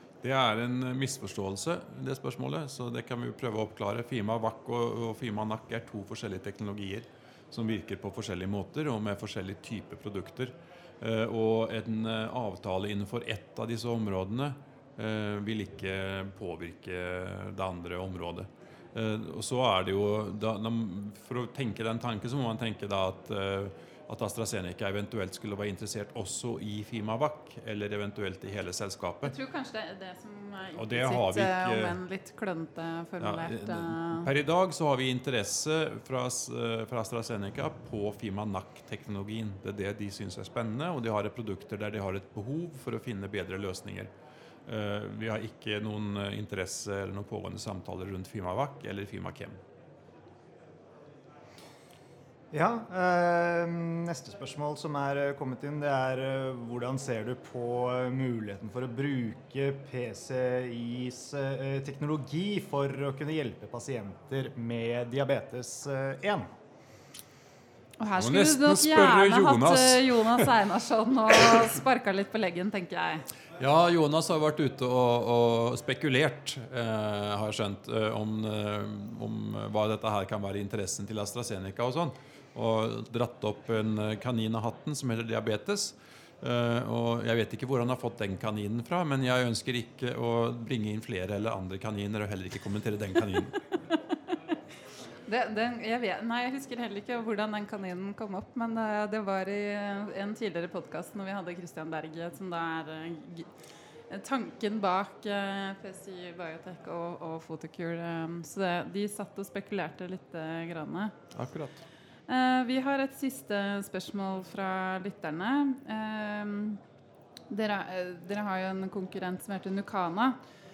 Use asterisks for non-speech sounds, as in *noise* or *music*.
Det er en eh, misforståelse, det spørsmålet, så det kan vi prøve å oppklare. Fima VAC og, Fima NAC er to forskjellige teknologier som virker på forskjellige måter og med forskjellige typer produkter. Eh, og en eh, avtale innenfor ett av disse områdene vil ikke påvirke det andre området. Og så er det jo, For å tenke den tanken, så må man tenke da at at AstraZeneca eventuelt skulle være interessert også i Fimavac, eller eventuelt i hele selskapet. Jeg tror kanskje det er det som er Og det har vi eh, ikke- om en litt klønete formulert Ja, eh, per i dag så har vi interesse fra, eh, fra AstraZeneca på Fimanac-teknologien. Det er det de syns er spennende, og de har et produkter der de har et behov for å finne bedre løsninger. Eh, Vi har ikke noen eh, interesse eller noen pågående samtaler rundt Fimavac eller Fimakem. Ja, eh, Neste spørsmål som er eh, kommet inn, det er eh, hvordan ser du på eh, muligheten for å bruke PCIs eh, teknologi for å kunne hjelpe pasienter med diabetes eh, 1? Og her skulle du nok gjerne Jonas. hatt Jonas Einarsson og *laughs* sparka litt på leggen, tenker jeg. Ja, Jonas har vært ute og, og spekulert, eh, har jeg skjønt, om, om hva dette her kan være interessen til AstraZeneca og sånn. Og dratt opp en eh, kanin av hatten som heter diabetes. Eh, og jeg vet ikke hvor han har fått den kaninen fra, men jeg ønsker ikke å bringe inn flere eller andre kaniner, og heller ikke kommentere den kaninen. *laughs* Det, den, jeg, vet, nei, jeg husker heller ikke hvordan den kaninen kom opp, men eh, det var i en tidligere podkast når vi hadde Christian Berge, som da er tanken bak eh, PCI Biotech og, og Photocure. eh, så det, de satt og spekulerte litt. Eh, grann. Akkurat. Eh, vi har et siste spørsmål fra lytterne. Eh, dere, eh, dere har jo en konkurrent som heter Nukana.